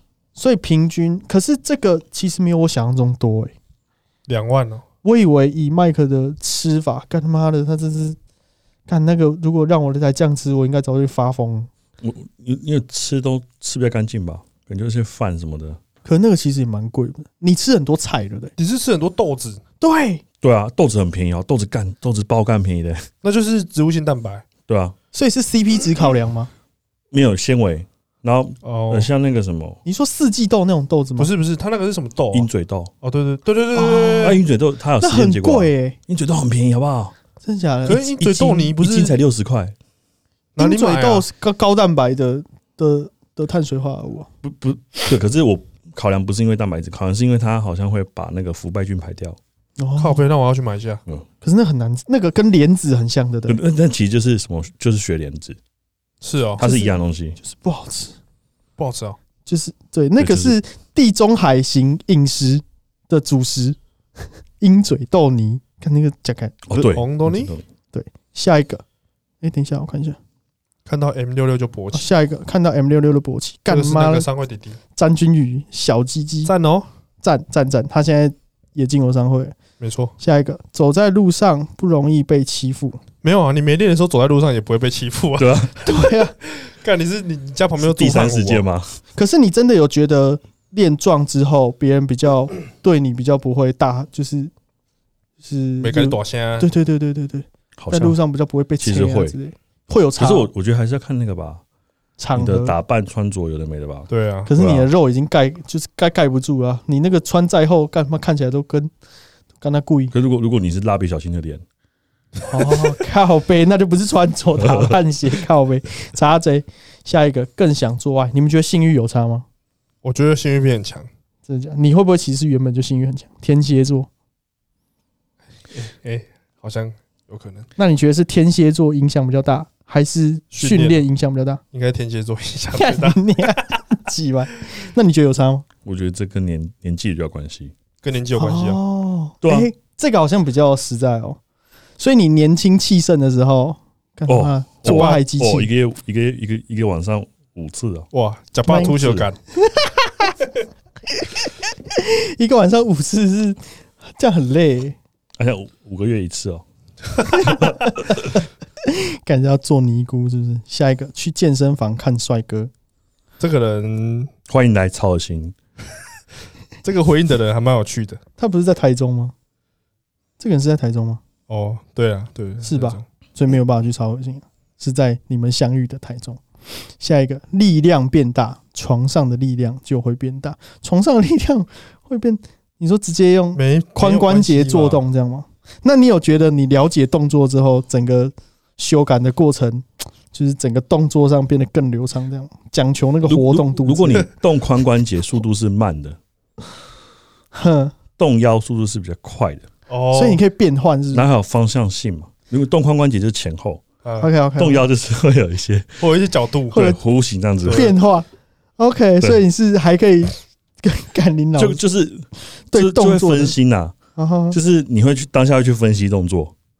所以平均，可是这个其实没有我想象中多哎、两万哦。我以为以麦克的吃法，干他妈的，他真是干那个，如果让我来这样吃，我应该早就发疯了。因因为吃都吃不太干净吧，感觉是饭什么的。可那个其实也蛮贵的，你吃很多菜对不对？你是吃很多豆子，对，对啊，豆子很便宜啊，豆子干豆子包干便宜的，那就是植物性蛋白对啊，所以是 CP 值考 量吗？没有纤维，然后哦呃。像那个什么你说四季豆那种豆子吗？不，是不是，它那个是什么豆啊？鹰嘴豆，哦，对对对对对哦对啊，对鹰嘴豆它有那实验很结果啊，贵哎、鹰嘴豆很便宜，好不好？真假对。的？可是鹰嘴豆泥不一斤是才六十块，哪里鹰嘴买啊豆是高高蛋白的的的碳水化合物啊、不不对，可是我考量不是因为蛋白质，考量是因为它好像会把那个腐败菌排掉。靠哦，背，那我要去买一下。可是那很难，那个跟莲子很像的，对对，不对，那呃那其实就是什么，就是雪莲子，是哦，它是一样东西。就是不好吃，不好吃哦。就是对，那个是地中海型饮食的主食， 鹰嘴豆泥。看那个讲看哦，对，红豆泥下一个，哎、等一下，我看一下，看到 M 六六就勃哦起，下一个看到 M 六六的勃起，这干个是妈那的个三块弟弟，詹君宇小鸡鸡，赞哦，赞赞赞，他现在也进我商会了。没错，下一个，走在路上不容易被欺负。没有啊，你没练的时候走在路上也不会被欺负啊。对 啊，对啊，干，你是你你家旁边有第三世世界界？吗？可是你真的有觉得练壮之后，别人比较对你比较不会 大，就是就是没跟你躲现啊对。对对对对对，好在像路。上比较不会被切其实啊会之类的，会有可差。啊是我我觉得还是要看那个吧，场你的合，打扮穿着有的没的吧。对啊，可是你对的啊肉已经盖就是盖盖不住了啊，你那个穿在后干嘛看起来都跟跟他故意可如果如果你是蜡笔小新的脸，哦，靠背，那就不是穿着打扮鞋，靠背，查贼。下一个更想做爱，你们觉得性欲有差吗？我觉得性欲变强。真的假的？你会不会其实原本就性欲很强？天蝎座，哎、好像有可能，那你觉得是天蝎座影响比较大，还是训练训练影响比较 大？应该天蝎座影响最 大，看你几万，那你觉得有差吗？我觉得这跟年年纪比较关系。跟年纪有关系啊。哦，对啊诶这个好像比较实在哦。所以你年轻气盛的时候，干哦嘛做爱机哦，器？一个月一个月一个一个晚上五次啊，哇，假巴秃球感，一个晚上五次是这样很累，好像五五个月一次哦。感觉要做尼姑是不是？下一个去健身房看帅哥，这个人欢迎来操心，这个回应的人还蛮有趣的。他不是在台中吗？这个人是在台中吗？哦，对啊，对，是吧这种？所以没有办法去超恶心，啊是在你们相遇的台中。下一个力量变大，床上的力量就会变大，床上的力量会变。你说直接用没髋关节做，没有关系吧动这样吗？那你有觉得你了解动作之后，整个修改的过程，就是整个动作上变得更流畅，这样讲求那个活动度？如果你 动髋关节速度是慢的，哼，动腰速度是比较快的，哦，所以你可以变换是不然是后还有方向性嘛。如果动髋关节就是前后，啊， ？OK OK，动腰就是会有一 些或者一些角度，对弧形这样子，变化 OK，对所以你是还可以干干领导就就是对就是就动会作的分心呐，啊哈，就是你会去当下会去分析动作，